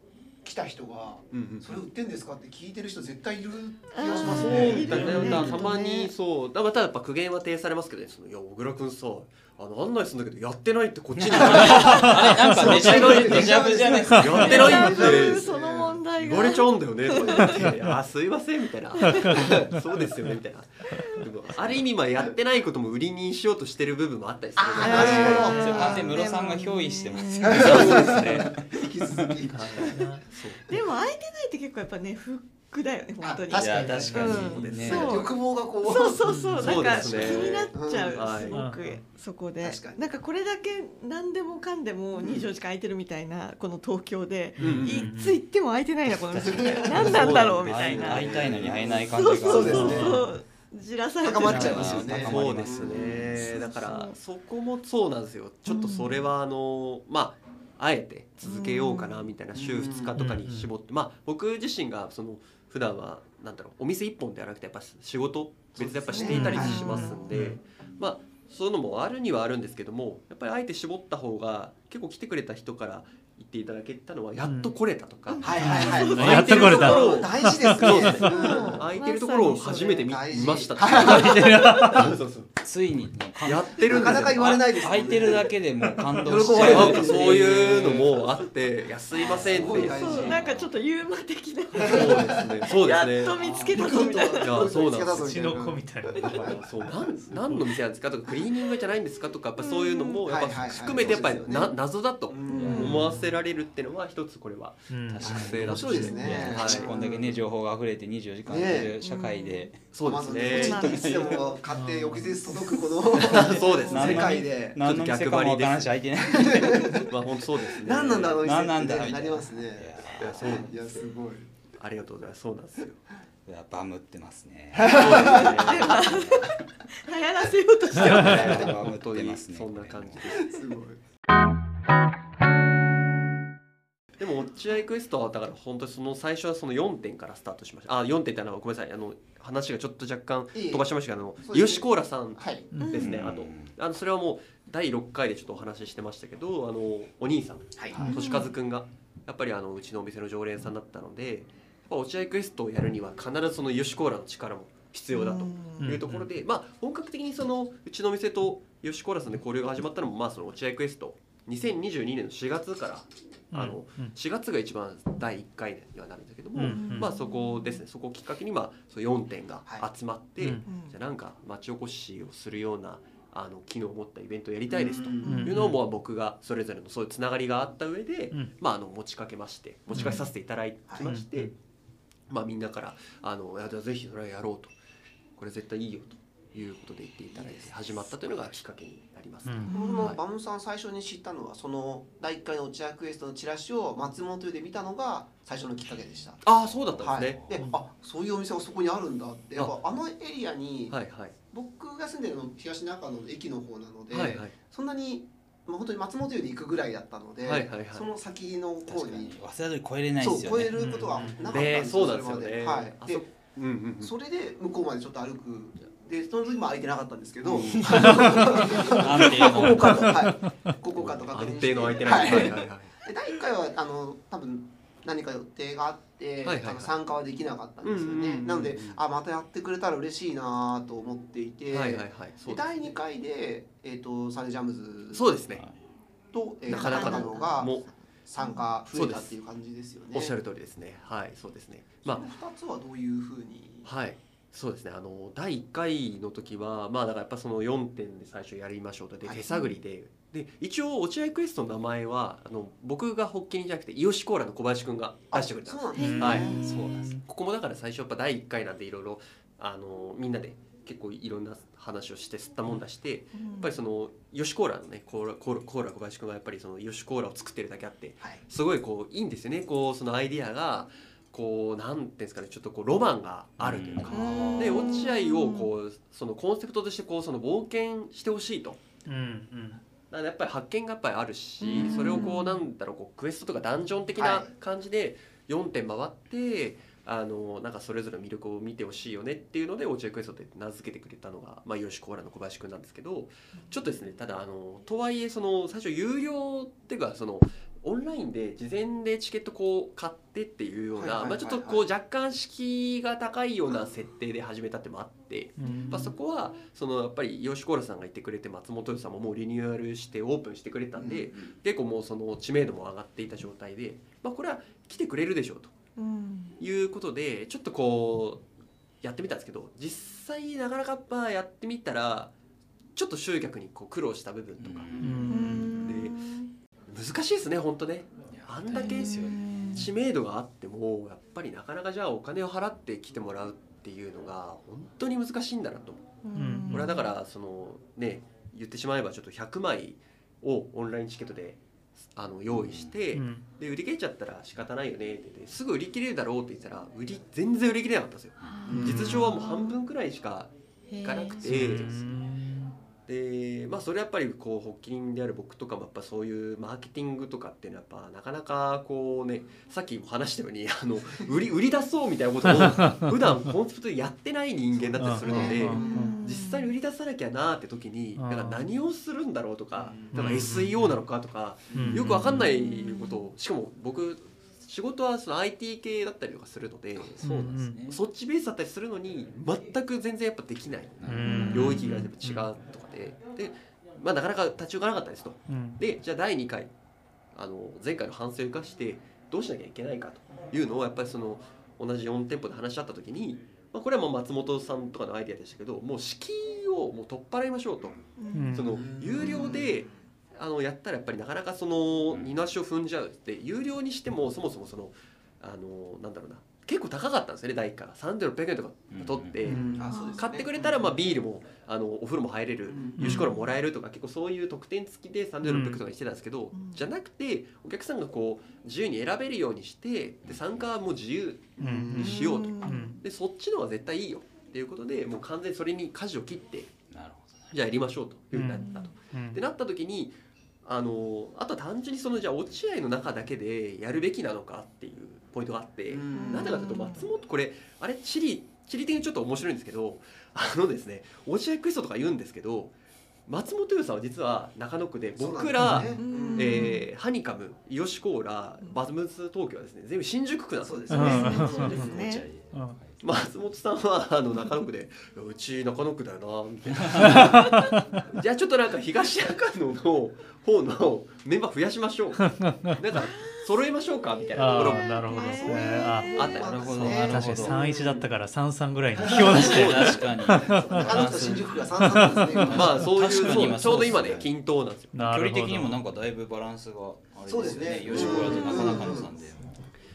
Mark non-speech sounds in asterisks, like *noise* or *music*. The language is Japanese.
来た人がうんうんそれ売ってんですかって聞いてる人絶対いる気あがしーますそうね。だいるよねねきだからったとまにそうだからただやっぱ苦言は呈されますけどねそのいや小倉君さあの案内するんだけどやってないってこっちにあ *laughs* れ、なんかデジャブ、デジャブじゃないですか。やってない多んで分その問題言がわれちゃうんだよねとか言って「いやすいません」みたいな「そうですよね」みたいなでもある意味まあやってないことも売りにしようとしてる部分もあったりするのであーなるほどそれ完全に室さんが憑依してますよ。そうですね引き続き。そうでも空いてないって結構やっぱねフックだよね本当にあい確や、かに確かにね。そう欲望がこう。そうそうそうそなうんでかす気ねになっちゃうんはういすごくそこで確かになんかこれだけ何でもかんでも24時間空いてるみたいなこの東京でうんいつ行っても空いてないなこの店何なんだろうみたいな会いたいのに会えない感じそうが。そうですそねうそうじらされて高まっちゃいますよねそうですうね。んだそかうらそこもそうなんですよ。ちょっとそれはあの、まああえて続けようかなみたいな週うん2日とかに絞って、まあ僕自身がその普段はなんだろうお店一本ではなくてやっぱ仕事別でやっぱしていたりしますんで、そうですねまあそういうのもあるにはあるんですけども、やっぱりあえて絞った方が結構来てくれた人から言っていただけたのはやっと来れたとか。はいはいは *laughs* い。やっとこれた大事ですそうでねすね。空いてるところを初めて見,、まさにそれま *laughs* した。そうそうそうついに、やってるなんですよかなか言われないですもん空ね。いてるだけでもう感動し喜ちばれるゃなうんかそういうのもあって「いやすいません」ってすごい大事そうなんかちょっとユーマ的なそうですねそうですねやっと見つけたぞみたいな。いやそうなんですうちの子みたいなだからそうなん何の店なんですかとかクリーニングじゃないんですかとかやっぱそういうのもやっぱはいはいはい含めてやっぱりな謎だとうん思わせられるっていうのは一つこれはうん特性だ面と白いですね。はいこんだけね、情報が溢れて24時間やってる社会で。そうでちすょねっといつでも買って翌日届くこの *laughs* そうです世ね界で何の店かもわからんし、空いてない。いまあ本当そうですね *laughs* 何なんだあの店何なんっだてなりますね。いやそういやすごい。ありがとうございますそうなんですよや、バムってますね。そうですね流行らせようとしてるバム本っ当てにますね。そんな感じですすごい。でも落合クエストはだから本当にその最初はその4点からスタートしましたあ4点ってあのごめんなさいあの話がちょっと若干いえいえ飛ばしましたけどあのそうですねヨシコーラさんはい。うんですね、うんあとあのそれはもう第6回でちょっとお話ししてましたけどあのお兄さんはい。俊和くんがやっぱりあのうちのお店の常連さんだったのでやっぱ落合クエストをやるには必ずそのヨシコーラの力も必要だというところで、まあ、本格的にそのうちのお店と吉コーラさんで交流が始まったのも、まあ、その落合クエスト2022年の4月から、あのうんうん4月が一番第1回にはなるんだけども、うんうんまあ、そこですねそこをきっかけに、まあ、その4点が集まって、うんじゃあなんか町おこしをするようなあの機能を持ったイベントをやりたいですとうんうんいうのを、まあ、僕がそれぞれのそういうつながりがあった上で、うんまあ、あの持ちかけまして持ちかけさせていただきまして、うんまあ、みんなからあのいやじゃあぜひそれはやろうとこれ絶対いいよということで言っていただいて始まったというのがきっかけになります、うん僕もバムさん最初に知ったのはその第一回の落合クエストのチラシを松本湯で見たのが最初のきっかけでした。ああそうだったんはい。ですね、で、あそういうお店がそこにあるんだってやっぱあのエリアにはい、はい僕が住んでるの東中野の駅の方なので、はいはいそんなに、まあ、本当に松本湯で行くぐらいだったので、はいはいはいその先の確方かにに早稲田通り超えれないでそうすよ超えね。ることはなかったんねですそよ、うなんですよね、それまで、あはい、そでうんうんうんそれで向こうまでちょっと歩くでその時も空いてなかったんですけど、 *laughs* うん安定ここの。かと、はい、ここかと確安認して定の相手なんで、ははいいはいはいで第1回はあの多分何か予定があって、いはいはい多分参加はできなかったんですよね、うんうんうんうんなのであまたやってくれたら嬉しいなと思っていて、はいはいはいそでうです第2回で、えー、とサネジャムズそうですねと、えー、なかなかのがもう参加増えたっていう感じですよね。おっしゃる通りですねはいそうですねまあその二つはどういうふうに。はいそうですねあの第1回の時はまあだからやっぱその4点で最初やりましょうとではい手探りで。で一応落合クエストの名前はあの僕が発見じゃなくてイヨシコーラの小林くんが出してくれたんあですそうなんですね。はいうんここもだから最初やっぱ第1回なんでいろいろあのみんなで結構いろんな話をして吸ったもんだしてやうんっぱりそのヨシコーラのねコーラコーラコーラ小林君がやっぱりそのヨシコーラを作ってるだけあってはいすごいこういいんですよねこうそのアイディアがこうなんていうんですかねちょっとこうロマンがあるというか。うんで落合をこうそのコンセプトとしてこうその冒険してほしいとうんうんだからやっぱり発見がやっぱりあるしうんそれをこうなんだろうこうクエストとかダンジョン的なはい感じで4点回ってあのなんかそれぞれの魅力を見てほしいよねっていうので落合クエストって名付けてくれたのがまあよしコーラの小林くんなんですけどちょっとですねただあのとはいえその最初有料っていうかそのオンラインで事前でチケットこう買ってっていうようはいはいはないまあちょっとこう若干敷居が高いような設定で始めたってもあって。うんまあ、そこはそのやっぱり吉コーラさんが言ってくれて松本さんももうリニューアルしてオープンしてくれたんで、結構もうその知名度も上がっていた状態で、まあ、これは来てくれるでしょうとうんいうことでちょっとこうやってみたんですけど実際なかなかまあやってみたらちょっと集客にこう苦労した部分とうか、ん難しいですね本当ねあんだけですよ知名度があってもやっぱりなかなかじゃあお金を払って来てもらうっていうのが本当に難しいんだなと思ってんこれはだからそのね言ってしまえばちょっと100枚をオンラインチケットであの用意して、うんで売り切れちゃったら仕方ないよねって言ってすぐ売り切れるだろうって言ったら売り全然売り切れなかったんですよ、うん実情はもう半分くらいしか行かなくてうんでまあそれやっぱりこう発起人である僕とかもやっぱそういうマーケティングとかっていうのはやっぱなかなかこうねさっきも話したようにあの売り売り出そうみたいなこ *laughs* とを普段コンセプトでやってない人間だったりするので。うん実際に売り出さなきゃなーって時にうんなんか何をするんだろうとかうんなんか SEO なのかとかうんよくわかんないことをしかも僕仕事はその IT 系だったりとかするのでそうなんですね。そっちベースだったりするのに全く全然やっぱできないうん領域がやっぱ違うとかでで、まあ、なかなか立ち行かなかったですとうんでじゃあ第2回あの前回の反省を生かしてどうしなきゃいけないかというのをやっぱりその同じ4店舗で話し合った時に、まあ、これはもう松本さんとかのアイデアでしたけどもう敷居をもう取っ払いましょうと、うんその有料であのやったらやっぱりなかなかそのうん二の足を踏んじゃうって有料にしてもそもそもそのあのなんだろうな結構高かったんですよね第1回3600円とか取って、うんあそうですね買ってくれたらまあビールもあのお風呂も入れるうん有志コーラもらえるとか結構そういう特典付きで3600とかにしてたんですけど、うんじゃなくてお客さんがこう自由に選べるようにしてで参加はもう自由うんしようとうんでそっちの方が絶対いいよっていうことでもう完全にそれに舵を切ってなるほじゃあやりましょうというふうになったと。うんってなった時にあのあとは単純にそのじゃあ落合の中だけでやるべきなのかっていうポイントがあって。うんなぜかというと松本これあれ地理地理的ちょっと面白いんですけどあのですね落合クエストとか言うんですけど松本優さんは実は中野区で僕ら、そうなんですねえーハニカムイヨシコーラバズムズ東京はですね全部新宿区なんですそようですうんねそうですど。ねうん松本さんはあの中野区で「いやうち中野区だよな」みたい *laughs* なじゃあちょっとなんか東中野の方のメンバー増やしましょうなんか揃えましょうかみたいなところああもなるほどですねああったりなるほど。ねなる確かほにど。 31だったから33ぐらいに引きを出して確かに。確あの人新宿区が三三なんですね *laughs* まあそういう確かに今そうちょうど今そうねですね均等なんですよな距る離ほど的にもなんかだいぶバランスがあれそうでですすねね吉村となかなかのさんで